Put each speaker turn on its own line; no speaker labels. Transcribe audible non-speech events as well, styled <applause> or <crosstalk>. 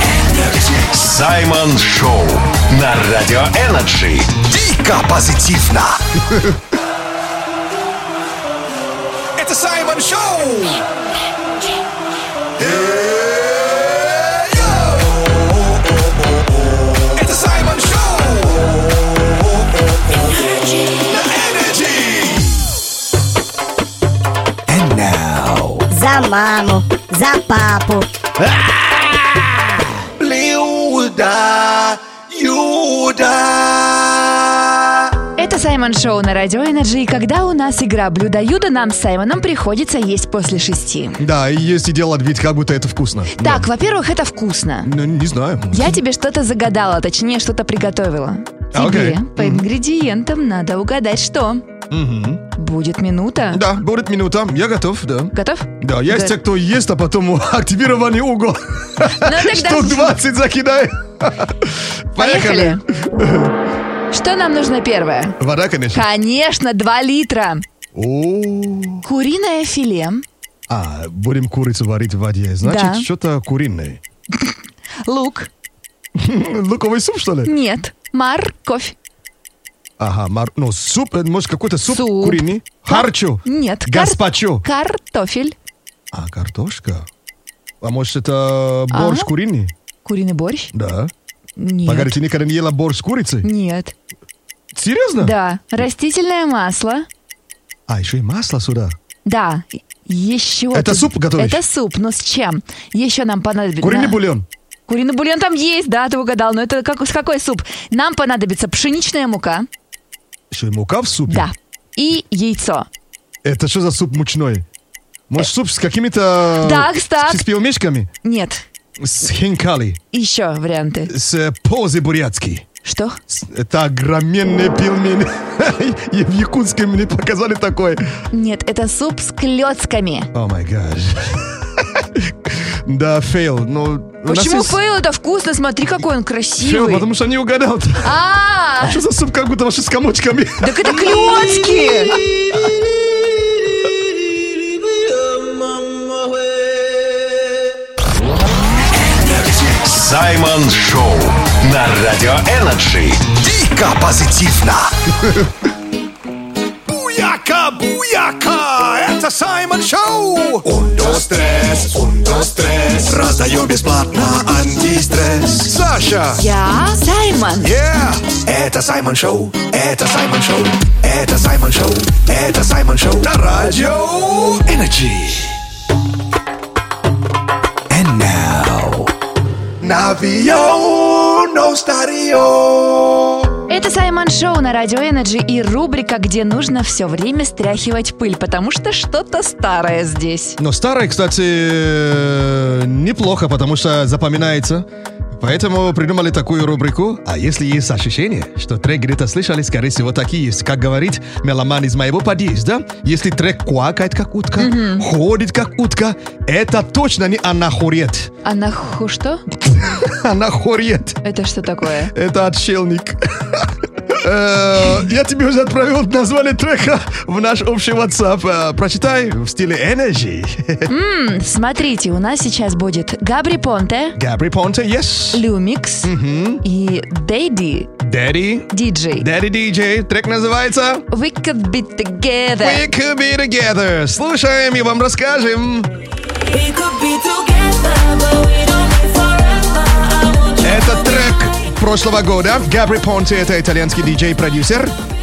Саймон Шоу на Радио Энерджи.
Дико позитивно. Это Саймон Шоу.
маму, за папу.
Блюда, юда.
Это Саймон Шоу на Радио Энерджи, и когда у нас игра блюдо юда, нам с Саймоном приходится есть после шести.
Да, и если делать вид, как будто это вкусно.
Так, во-первых, это вкусно.
Ну, не знаю.
Я тебе что-то загадала, точнее, что-то приготовила. Тебе
А, Окей.
по ингредиентам надо угадать, что. Будет минута.
Да, будет минута. Я готов, да. <laughs>
Готов? Ну,
Да, есть те,
Г-
кто ест, а потом <laughs> активирование угол.
Ну, тогда
Штук 20 <laughs> закидай.
Поехали. <laughs> Что нам нужно первое?
Вода, конечно.
Конечно, 2 литра.
О,
Куриное филе,
А, будем курицу варить в воде. Значит,
Да.
что-то куриное.
лук,
Луковый суп, что ли?
нет, морковь,
Ага, мар- ну, суп, э, может, какой-то суп,
Суп.
куриный. Харчо.
нет, кар-
Гаспачо.
картофель,
А, картошка. А может, это борщ
Ага.
куриный?
куриный борщ,
Да.
А? нет,
Погоди, ты никогда не ела борщ с курицей?
нет,
Серьезно?
да, растительное масло,
А, еще и масло сюда.
да, еще.
Это
тут-
суп готовишь?
Это суп, но с чем? Еще нам понадобится...
Куриный бульон.
Куриный бульон там есть, да, ты угадал, но это как, с какой суп? Нам понадобится пшеничная мука,
Еще и мука в супе.
да, и яйцо.
Это что за суп мучной? Может, суп с какими-то...
Так, так.
С пивомешками?
Нет,
С хинкали.
еще варианты.
С э, позы бурятский.
Что?
С- Это огроменные пельмени. <laughs> И в Якутске мне показали такой.
Нет, это суп с клетками.
О май гад. <laughs> Да, фейл. Но у нас
Почему
есть
фейл это вкусно? Смотри, какой он красивый.
Фейл, потому что не угадал. <laughs>
А,
Что за суп как будто вообще с комочками? <laughs>
так это клетки.
Саймон Шоу на Радио Энерджи.
Дико позитивно. Буяка, буяка, это Саймон Шоу. Он до стресс, он до стресс. Раздаю бесплатно антистресс. Саша.
Я Саймон.
Yeah. Это Саймон Шоу, это Саймон Шоу, это Саймон Шоу, это Саймон Шоу на радио Energy. And now, Navio no stario.
Это Саймон Шоу на Радио Энерджи и рубрика, где нужно все время стряхивать пыль, потому что что-то старое здесь.
Но старое, кстати, э, неплохо, потому что запоминается. Поэтому придумали такую рубрику. А если есть ощущение, что трек где-то слышали, скорее всего, такие есть. Как говорит меломан из моего подъезда, если трек квакает, как утка, ходит, как утка, это точно не <laughs> анахорет.
А наху что?
Анахорет.
Это что такое?
Это отшельник. <laughs> Э, Я тебе уже отправил название трека в наш общий WhatsApp. Э, Прочитай в стиле Energy. <laughs>
М, Смотрите, у нас сейчас будет Габри Понте,
Габри Понте, yes.
Люмикс и Дэйди,
Daddy.
диджей.
Daddy DJ. Трек называется
We could be together.
We Could Be Together. Слушаем и вам расскажем.
We could be together, but we don't need forever. I want you
Это трек прошлого года. Габри Понте это итальянский диджей-продюсер.